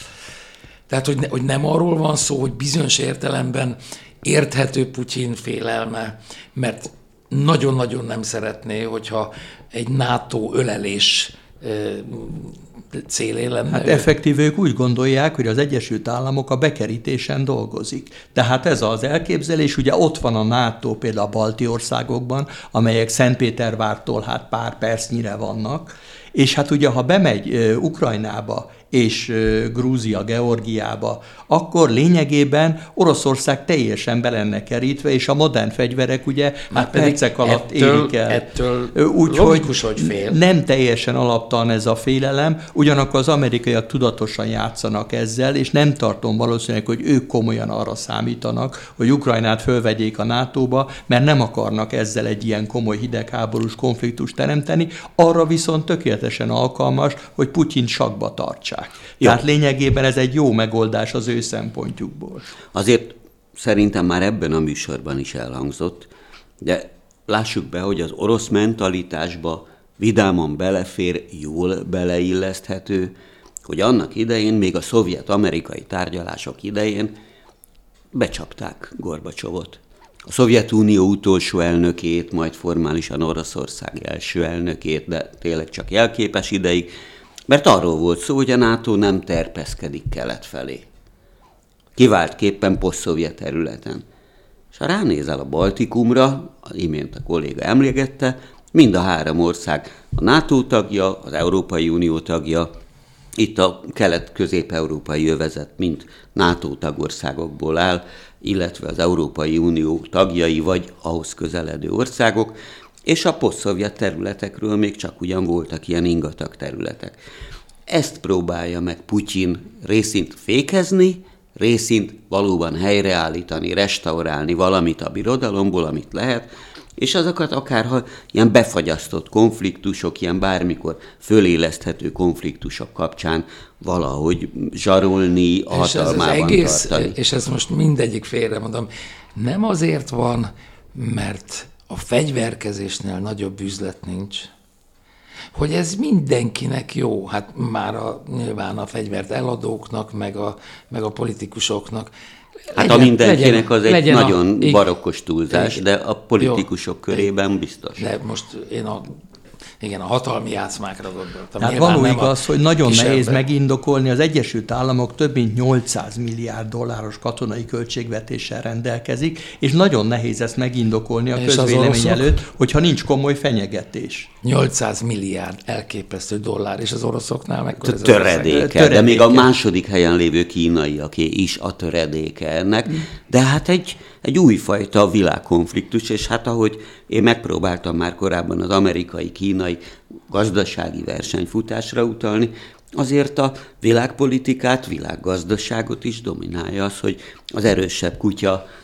Tehát, hogy, ne, hogy nem arról van szó, hogy bizonyos értelemben érthető Putyin félelme, mert nagyon-nagyon nem szeretné, hogyha egy NATO ölelés célé lenne. Hát effektív úgy gondolják, hogy az Egyesült Államok a bekerítésen dolgozik. Tehát ez az elképzelés, ugye ott van a NATO például a balti országokban, amelyek Szentpétervártól hát pár percnyire vannak, és hát ugye, ha bemegy Ukrajnába és Grúzia, Georgiába, akkor lényegében Oroszország teljesen be lenne kerítve, és a modern fegyverek ugye Már hát percek alatt ettől, érik el. Ettől Úgyhogy hogy fél. nem teljesen alaptalan ez a félelem, ugyanakkor az amerikaiak tudatosan játszanak ezzel, és nem tartom valószínűleg, hogy ők komolyan arra számítanak, hogy Ukrajnát fölvegyék a NATO-ba, mert nem akarnak ezzel egy ilyen komoly hidegháborús konfliktust teremteni, arra viszont tökéletesen alkalmas, hogy Putyin sakba tartsák. Jó. Tehát lényegében ez egy jó megoldás az ő szempontjukból. Azért szerintem már ebben a műsorban is elhangzott, de lássuk be, hogy az orosz mentalitásba vidáman belefér, jól beleilleszthető, hogy annak idején, még a szovjet-amerikai tárgyalások idején becsapták Gorbacsovot. A Szovjetunió utolsó elnökét, majd formálisan Oroszország első elnökét, de tényleg csak jelképes ideig, mert arról volt szó, hogy a NATO nem terpeszkedik kelet felé. Kiváltképpen poszt-szovjet területen. És ha ránézel a Baltikumra, imént a kolléga emlegette, mind a három ország a NATO tagja, az Európai Unió tagja, itt a kelet-közép-európai övezet mind NATO tagországokból áll, illetve az Európai Unió tagjai vagy ahhoz közeledő országok, és a posztszovjet területekről még csak ugyan voltak ilyen ingatag területek. Ezt próbálja meg Putyin részint fékezni, részint valóban helyreállítani, restaurálni valamit a birodalomból, amit lehet, és azokat akárha ilyen befagyasztott konfliktusok, ilyen bármikor föléleszthető konfliktusok kapcsán valahogy zsarolni, a és hatalmában ez egész, tartani. És ez most mindegyik félre mondom, nem azért van, mert a fegyverkezésnél nagyobb üzlet nincs, hogy ez mindenkinek jó, hát már a, nyilván a fegyvert eladóknak, meg a, meg a politikusoknak. Hát legyen, a mindenkinek az egy nagyon a, barokkos túlzás, igen, de a politikusok jó, körében biztos. De most én a igen, a hatalmi játszmákra gondoltam. Hát való igaz, hogy nagyon kisebben. nehéz megindokolni. Az Egyesült Államok több mint 800 milliárd dolláros katonai költségvetéssel rendelkezik, és nagyon nehéz ezt megindokolni a és közvélemény előtt, hogyha nincs komoly fenyegetés. 800 milliárd elképesztő dollár, és az oroszoknál meg töredéke, töredéke, de még a második helyen lévő kínaiaké is a töredéke ennek, de hát egy, egy újfajta világkonfliktus, és hát ahogy én megpróbáltam már korábban az amerikai-kínai gazdasági versenyfutásra utalni, azért a világpolitikát, világgazdaságot is dominálja az, hogy az erősebb kutya